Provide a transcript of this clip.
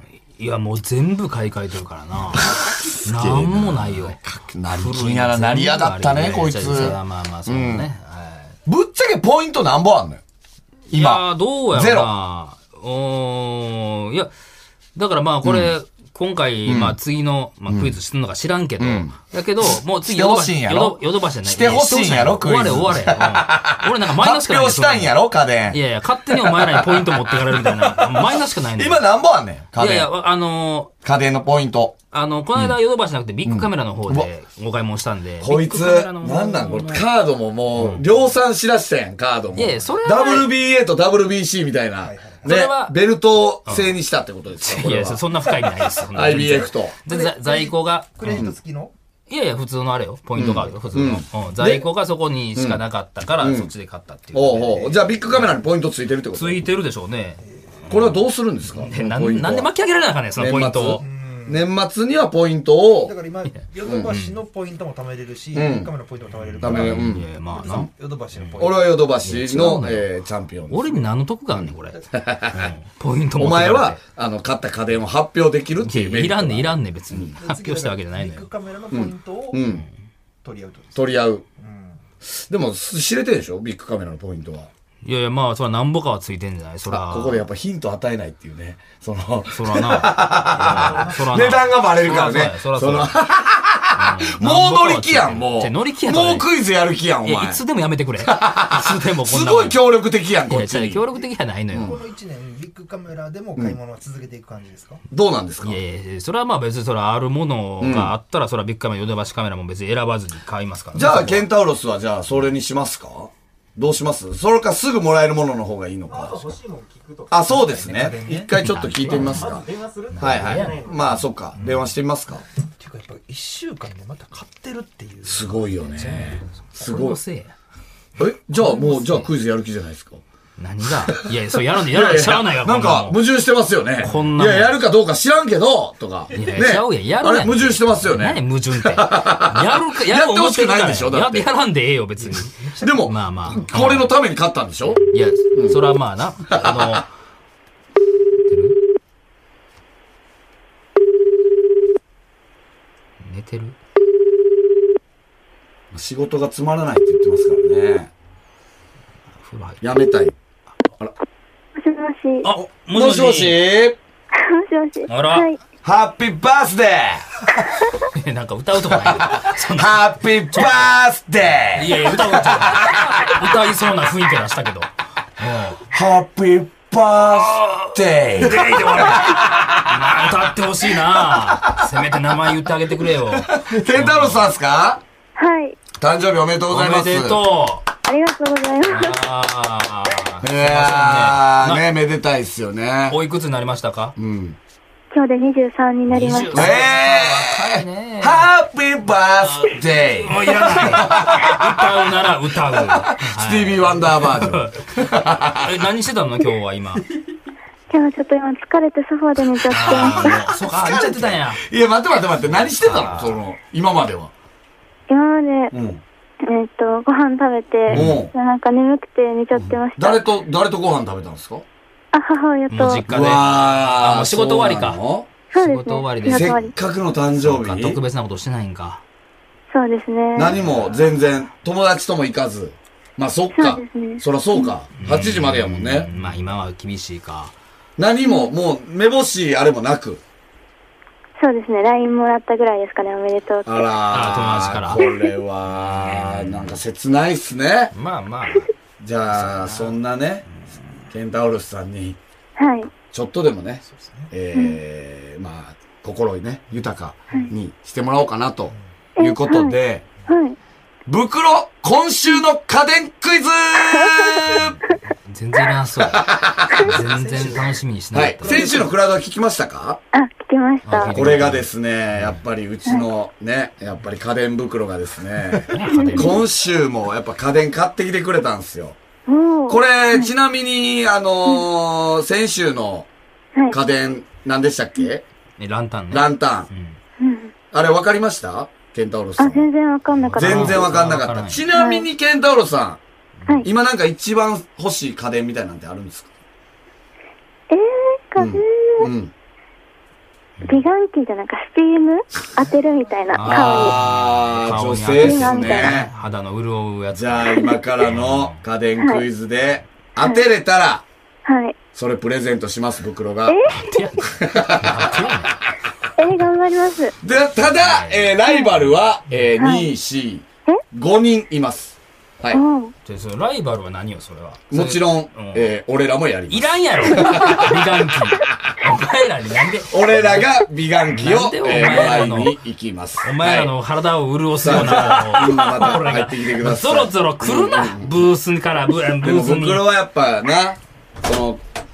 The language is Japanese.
いや、もう全部買い替えてるからな。なんもないよ。なりきんやらなりやがったね、こいつ。それはまあまあ、そうね。はいぶっちゃけポイント何本あんのよいや今ー。どうやゼろロうな。うーん。いや、だからまあこれ、今回、まあ次の、まあクイズするのか知らんけど、だけど、もう次してほしいんやろヨドバシじゃない。してほしいんやろ終われクイズ終われ。うん俺なんかマイナス発しかない表したんやろ家そんなのい電。やいや、勝手にお前らにポイント持ってかれるみた いな。マイナスしかないねん今何本あんねん家電。いやいや、あのー、家電のポイント。あの、この間、ヨドバシじゃなくて、ビッグカメラの方うんうわでご買い物したんで。こいつ、ビッグカメラの方なんなんこれ、カードももう、量産しだしたやん、カードも。いやいやそれは WBA と WBC みたいな。ねそれは、ベルト制にしたってことですかこいれや、は。そんな深い意味ない です。そんな IBF と。でざ在庫が、クレジット付きのいやいや、普通のあれよ。ポイントカードよ、普通の。うん在庫がそこにしかなかったから、そっちで買ったっていう。おうおうじゃあ、ビッグカメラにポイントついてるってことついてるでしょうね。これはどうするんですかでなこのポインんトはなんで巻き上げられなあかんねんそのポイント年を。末年末にはポイントをだから今、ヨドバシのポイントも貯めれるし、ん三日目のポイントも貯めれるダかメら、よ、うん、いやまあな。ヨドバシのポイント。俺はヨドバシの、いや違うのよえーチャンピオンです俺に何の得があんねん、これ。うんポイント持おって前かれては、あの、買った家電を発表できるっていういやメリいットらがんねんいらんねん、別に。発表したわけじゃないのビッよグ。カメラのポイントをうん。取り合うってことです。取り合う。うんでも、す知れてるでしょビッグカメラのポイントは。いやいや、まあ、そらなんぼかはついてんじゃないそらあ、。ここでやっぱヒント与えないっていうね。その、そらないや。そらな。 値段がバレるからね。そらそうやそらそうそのもう乗り気やん、もじゃう。あ乗り気やとねもうクイズやる気やん、おいや、い前。すつでもやめ てくれ。いつでもこんなもんごい協力的やん、こっちいや違うに。協力的じゃないのこよ。の1年、ビッグカメラでも買い物は続けていく感じですか、どうなんですかいやいやいやそれはまあ別にそれあるものがあったら、それはビッグカメラ、ヨドバシカメラも別に選ばずに買いますからね。じゃあ、そこはケンタウロスはじゃあ、それにしますかどうしますそれかすぐもらえるものの方がいいのか。欲しいもん聞くとか、あ、そうですね家電。ね一回ちょっと聞いてみますか。電話するってはいはい。まあ、そっか。電話してみますか。っていうか、やっぱ1週間でまた買ってるっていう。すごいよね。すこれごいの。せいや。え、じゃあもう、じゃあクイズやる気じゃないですか。何がいやいや、それやらんで、やらんで、しゃあないから。なんか、こも矛盾してますよね。こんなもんいや、やるかどうか知らんけど、とか。いやねちゃうやんやるやんあれ、矛盾してますよ何ね。矛盾 って。やるか、やる思ってるかやってほしくならいんでしょだってややらんでええよ、別 に。でも、まあまあこれのために勝ったんでしょいや、それはまあな。あの、寝てる仕事がつまらないって言ってますからね。風呂入る。やめたい。もしもし。あ、もしもし、もしもし。あらはい。ハッピーバースデ なんか歌うとかないけどそんーな。ハッピーバースデいやいや、歌うとかない。歌いそうな雰囲気出したけど。ーハッピーバースデーまあ歌ってほしいな。せめて名前言ってあげてくれよ。ケンタロスさんですかはい。誕生日おめでとうごおざいまめす。でとう。ありがとうございます。あいあ。やー、ね、めでたいっすよね。おいくつになりましたかうん。今日で23になりまし20た。若えいー、ねハッピーバースデーもういらない。歌うなら歌う。スティービー・ワンダーバージョン。え何してたの今日は今。今日はちょっと今疲れてソファーで寝ちゃってまあしーた。もうそうか、あれちゃってたんや。いや、待って待って待って、何してたのその、今までは。今まで、うん。えっ、と、ご飯食べて、なんか眠くて寝ちゃってました。誰と、誰とご飯食べたんですかあ、母親と。もう実家で。わあもう仕事終わりかそうそ仕うですね。事終わりで仕事な終のわせっり。かくの誕そう生か日。特別なことしてないんか。そうですね。何も全然、友達とも行かず。まあ、そっそかうです。ね。そらそうか。8時までやもんね。まあ今は厳しいか。何も、もう、目星あれもなく。そうですね。LINE もらったぐらいですかね。おめでとうって。あらあー、友これは、なんか切ないっすね。まあまあ。じゃあ、そんなね、ケンタウルスさんに、はい。ちょっとでもね、えーまあ、心をね、豊かにしてもらおうかなということで、はい。袋、今週の家電クイズは全然いら なそう。全然楽しみにしないい。。先週のクラウドは聞きましたかあ、聞きました。あ聞いはてこれがですね、やっぱりうちのね、やっぱり家電袋がですね、今週もやっぱ家電買ってきてくれたんですよ。これ、ちなみに、あのー先週のい。家電、何でしたっけえランタンね。ランタン。うんうんあれ分かりましたケンタウロスさあ、ん。全然わかんなかった。全然わかんなかわっからた。ないちなみに、ケンタウロスさん、はい今なんか一番欲しい家電みたいなんてあるんですかえー、かねうん。美顔器じゃなんかスチーム当てるみたいな顔あー、顔女に性ですみたいね。肌の潤うやつ。じゃあ、今からの家電クイズで、当てれたら、に。はい。それプレゼントします、袋が。手やねん手やねんえー、頑張ります。で、ただ、えーライバルは、えー、2、4、5人います。はい。うん。じゃあそのライバルは何よ、それは。もちろん、んえー俺らもやりますいらんやろ美顔器。お前らになんで、俺らが美顔器なんを、えー、でお前らものらいに行きます。お前らの体を潤すようはい、な。みんなまたこれ入がってきてく ださゾい。ロゾロ来るな、ブースから、ブブでもースに。袋はやっぱな、その、